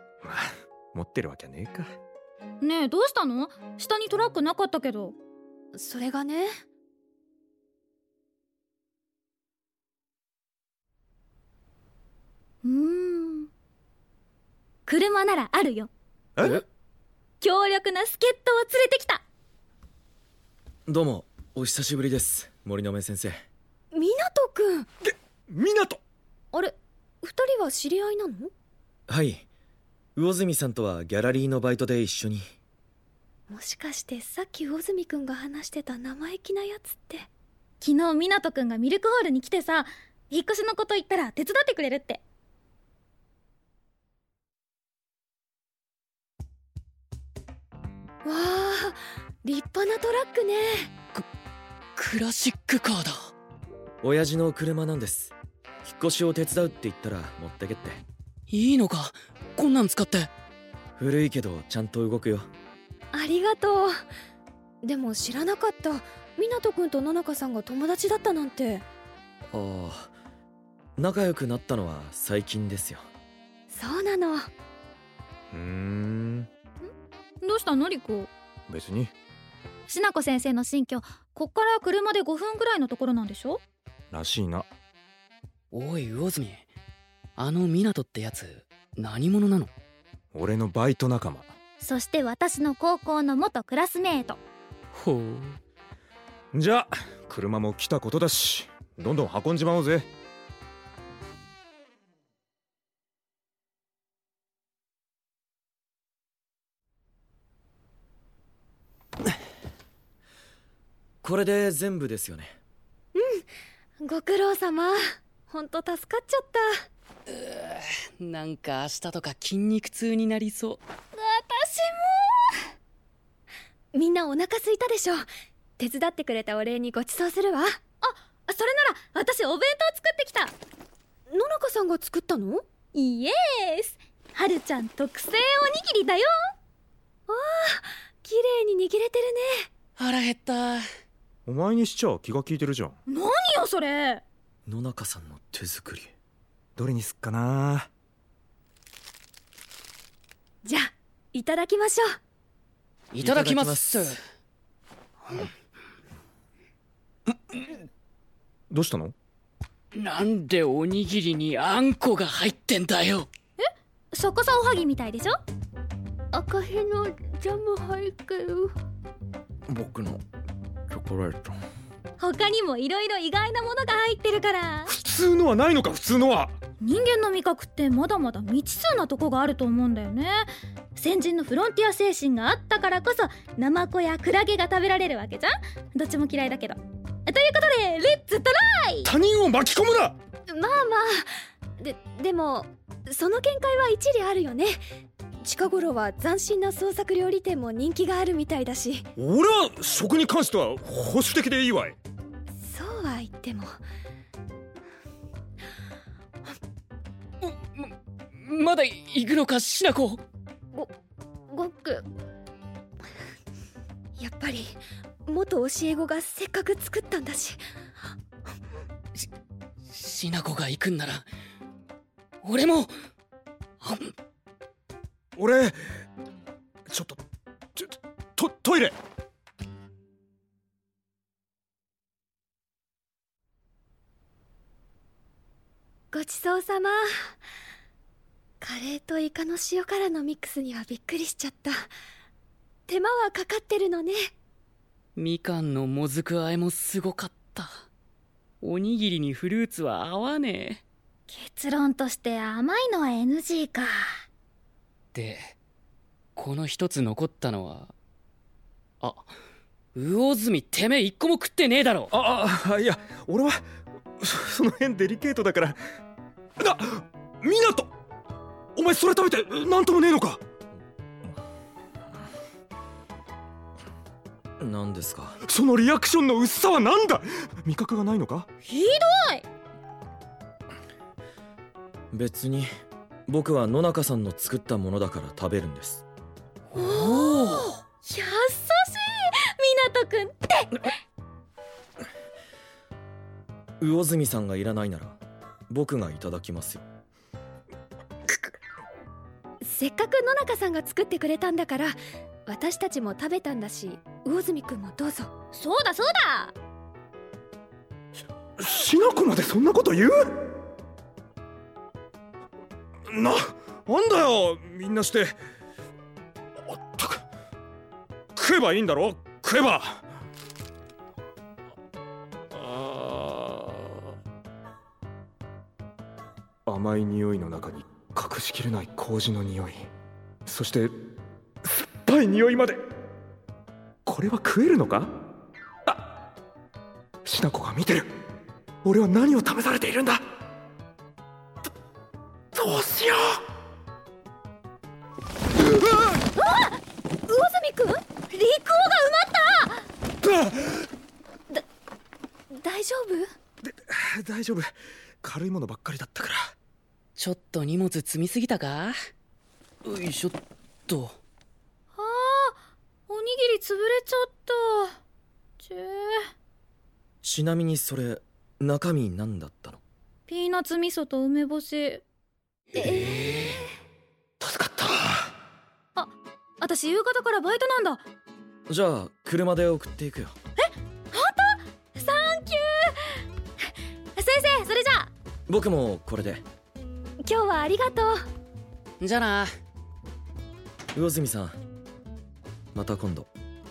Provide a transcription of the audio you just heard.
持ってるわけねえかねえどうしたの下にトラックなかったけどそれがねうーん車ならあるよえ強力な助っ人を連れてきたどうもお久しぶりです森の目先生湊くん湊あれ二人は知り合いなのはい魚住さんとはギャラリーのバイトで一緒にもしかしてさっき魚住くんが話してた生意気なやつって昨日湊斗くんがミルクホールに来てさ引っ越しのこと言ったら手伝ってくれるってわあ立派なトラックねクラシックカーだ親父の車なんです引っ越しを手伝うって言ったら持ってけっていいのかこんなん使って古いけどちゃんと動くよありがとうでも知らなかった湊くんと野中さんが友達だったなんてああ仲良くなったのは最近ですよそうなのうーんどうしたのリコ別にしなこ先生の新居こっから車で5分ぐらいのところなんでしょらしいなおい魚住あの湊ってやつ何者なの俺のバイト仲間そして私の高校の元クラスメートほうじゃあ車も来たことだしどんどん運んじまおうぜこれで全部ですよねご苦労様ほんと助かっちゃったなんか明日とか筋肉痛になりそうみんなお腹空いたでしょ手伝ってくれたお礼にご馳走するわそれなら私お弁当作ってきた野中さんが作ったのイエースはるちゃん特製おにぎりだよ綺麗に握れてるね腹減ったお前にしちゃ気が利いてるじゃん何よそれ野中さんの手作りどれにすっかなじゃあいただきましょういただきますいただきますどうしたのなんでおにぎりにあんこが入ってんだよ逆さおはぎみたいでしょ赤へのジャム配給僕のチョコレート他にもいろいろ意外なものが入ってるから普通のはないのか普通のは人間の味覚ってまだまだ未知数なとこがあると思うんだよね先人のフロンティア精神があったからこそナマコやクラゲが食べられるわけじゃんどっちも嫌いだけどということでレッツトラ他人を巻き込むなまあまあででもその見解は一理あるよね近頃は斬新な創作料理店も人気があるみたいだし俺は食に関しては保守的でいいわいそうは言ってもまだ行くのかしなこごくやっぱり元教え子がせっかく作ったんだししなこが行くんなら俺も俺ちょっとちょとトイレごちそうさまカレーとイカの塩辛のミックスにはびっくりしちゃった手間はかかってるのねみかんのもずく和えもすごかったおにぎりにフルーツは合わねえ結論として甘いのは NG かでこの一つ残ったのはあ魚住てめえ一個も食ってねえだろああいや俺はそその辺デリケートだからな湊お前それ食べてなんともねえのか何ですかそのリアクションの薄さはなんだ味覚がないのかひど別に僕は野中さんの作ったものだから食べるんですおお優しいみなとくんって魚住さんがいらないなら僕がいただきますよせっかく野中さんが作ってくれたんだから私たちも食べたんだし魚住くんもどうぞそうだそうだしなこまでそんなこと言うななんだよみんなしてあったく食えばいいんだろ食えばあー甘い匂いの中に隠しきれない麹の匂いそして酸っぱい匂いまでこれは食えるのかあしなこが見てる俺は何を試されているんだどどうしよ魚住くん利口が埋まった大丈夫大丈夫軽いものばっかりだったからちょっと荷物積みすぎたかよいしょっとおにぎり潰れちゃったちえちなみにそれ中身何だったのピーナッツ味噌と梅干し助かった私夕方からバイトなんだじゃあ車で送っていくよ先生それじゃあ僕もこれで今日はありがとうじゃあな魚住さんまた今度